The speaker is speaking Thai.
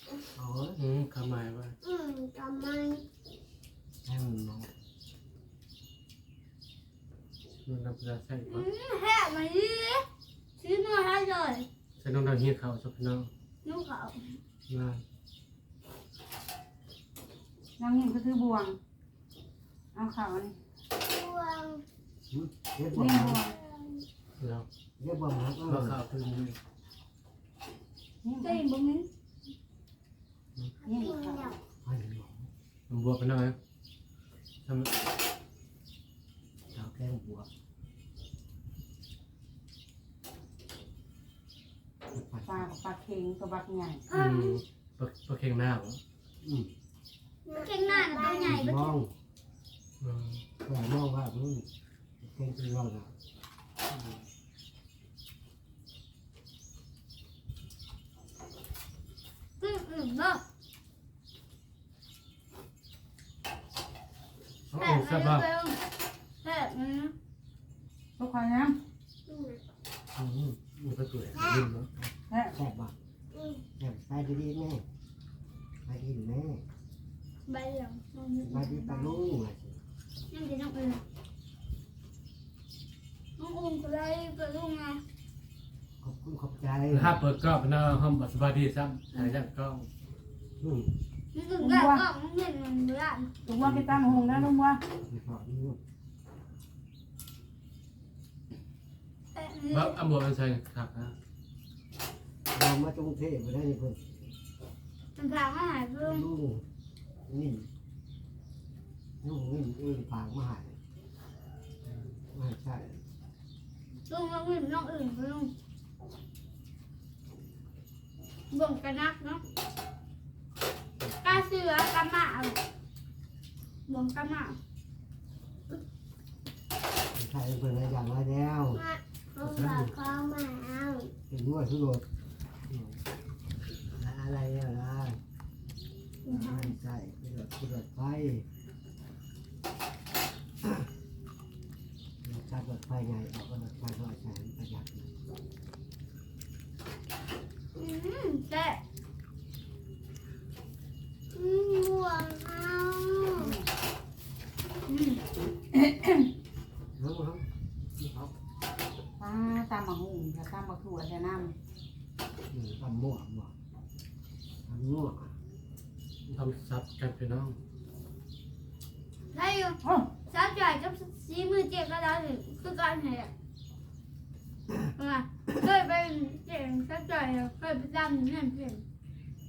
อ๋ออืมคำหมว่าอืมทำไมให้มันหมอมันนำจะใส่ก่อืมแค่มาดิซื้อมาให้เลยใส่น้องดาวเฮียเขาสักน้องลูกเขานะน้องนิ่มก็คือบวง เอาข่าวนี่พวงเรียบเลี้ยงร้บอวยงแล้วเรียบร้อยครับก็ข้าวคือมือนิ่มเคยเห็นบ้างไหมนิ่มกินข่าวแล้วให้หมอมันบวกกันหน่อยทำชาวแก้งบัวปลากับปลาเค็งกับบักใหญ่อืมปลาปลาเค็งหน้าบ่อืมเก่งหน้าน่ะตัวใหญ่ปะมองอื มแต่มองว่านู่นแก้งเป็นรองอะอืมอืมเนาะโอ้แซ่บแซ่บมาป่ะเร็วแซ่บนะลูกควายน้อืม อืม มันก็สวยนิ่มเนาะำและ แซ่บบ่ อืม แซ่บไปดีๆแม่ไปดีแม่ ใบเหลืองน้อง ไปดีตาลุงอะ นั่นคือน้องอื่น น้องอุ่นก็ได้กระลุงไงขอบคุณขอบใจถ้าเปิดกล้องเป็นหน้าห้องบัสบายดีซ้ำหายจากกล้องอืมน้องอื่นก็ก็น้องเห็นมันเบื่อลุงว่าไปตั้งหงแล้วลุงว่ามีขอนี่แต่นี่บักอันบวกอันใส่ขักนะเรามาจงเทพมาได้เพิ่นมันพามาหายเพิ่มลุงนี่ลุงนี่เองฝากมาให้ไม่ใช่ ลุงน้องอื่นน้องอื่นก็ลุงบ่งกระนักเนาะกาเสือกาหมาบ่งกาหมาไม่ใช่เพิ่นอะไรอย่างไรแล้วมาเขาบอกเขามาเอาเป็นด้วยสุดอะไรเนี่ยล่ะไม่ใช่เป็นแบบเป็นแบบไฟเราจัดแบบไฟใหญ่ออกก็แบบไฟน้อยใช้ประหยัด อืมแซ่บ อืมห่วงเอา อืม น้องเขาที่เขา ปลาตามมะฮุงแล้วตามมะถั่วจะน้ ทำมั่วมั่วทำมั่ว ทำซับกันพี่น้องได้อยู่ำโอ้ซับจ่ายกับสีมือเจ็บก็ได้ถึงคือการเหตุอะเคยไปเจ็บซับจ่ายเคยไปจำอยู่นั่นเพื่อน